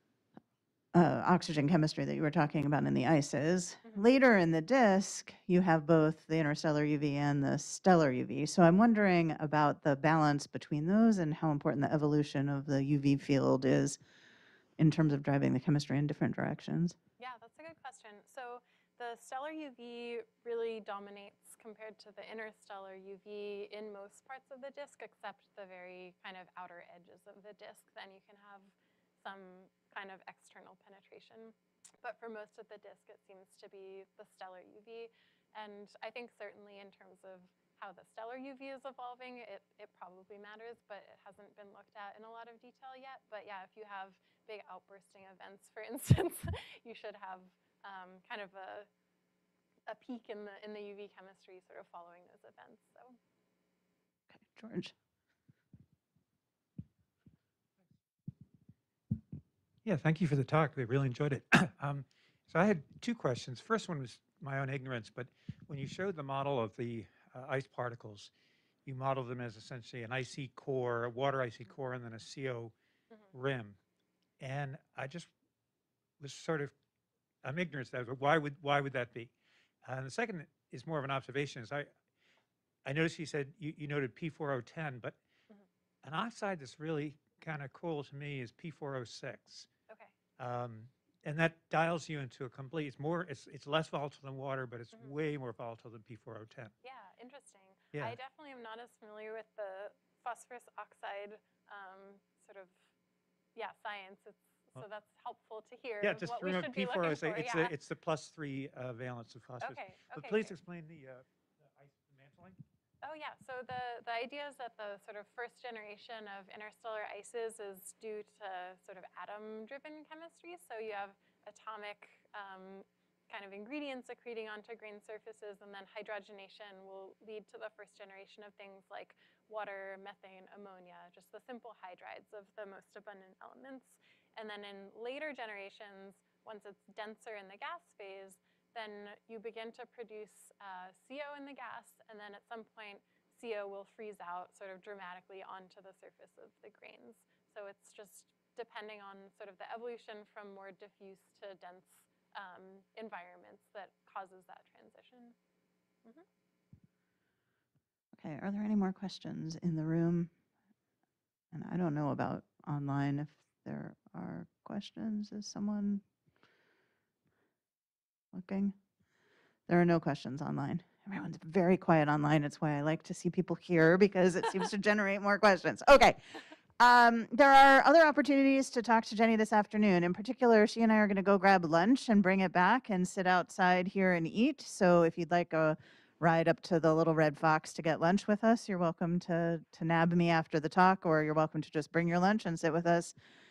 uh, oxygen chemistry that you were talking about in the ices. Mhm. Later in the disk, you have both the interstellar UV and the stellar UV. So I'm wondering about the balance between those and how important the evolution of the UV field is in terms of driving the chemistry in different directions. Yeah, that's a good question. So the stellar UV really dominates compared to the interstellar UV in most parts of the disk, except the very kind of outer edges of the disk. Then you can have some kind of external penetration. But for most of the disk, it seems to be the stellar UV. And I think certainly in terms of how the stellar UV is evolving, it, it probably matters, but it hasn't been looked at in a lot of detail yet. But yeah, if you have big outbursting events, for instance, you should have um, kind of a, a peak in the, in the UV chemistry sort of following those events. So Okay, George. Yeah, thank you for the talk. We really enjoyed it. um, so I had two questions. First one was my own ignorance, but when you showed the model of the uh, ice particles, you modeled them as essentially an icy core, a water icy core, and then a CO Mhm. rim. And I just was sort of, I'm ignorant to that, but why would why would that be? Uh, and the second is more of an observation. Is I I noticed you said you, you noted P4O10, but Mhm. an oxide that's really kind of cool to me is P4O6 okay, um, and that dials you into a complete. It's more. It's it's less volatile than water, but it's Mhm. way more volatile than P4O10. yeah, interesting. Yeah. I definitely am not as familiar with the phosphorus oxide um, sort of yeah science. It's Well- so that's helpful to hear. yeah, just what remember should be looking P4O6. for. It's yeah. a, it's the plus three uh, valence of phosphorus. okay. But okay, please explain the, uh, the ice mantling. Oh yeah, so the, the idea is that the sort of first generation of interstellar ices is due to sort of atom-driven chemistry. So you have atomic um, kind of ingredients accreting onto grain surfaces, and then hydrogenation will lead to the first generation of things like water, methane, ammonia, just the simple hydrides of the most abundant elements. And then in later generations, once it's denser in the gas phase, then you begin to produce uh, CO in the gas, and then at some point, CO will freeze out sort of dramatically onto the surface of the grains. So it's just depending on sort of the evolution from more diffuse to dense um, environments that causes that transition. Okay, are there any more questions in the room? And I don't know about online if there are questions. Is someone looking? There are no questions online. Everyone's very quiet online. It's why I like to see people here because it seems to generate more questions. Okay. Um, there are other opportunities to talk to Jenny this afternoon. In particular, she and I are going to go grab lunch and bring it back and sit outside here and eat. So if you'd like a ride up to the Little Red Fox to get lunch with us, you're welcome to to nab me after the talk, or you're welcome to just bring your lunch and sit with us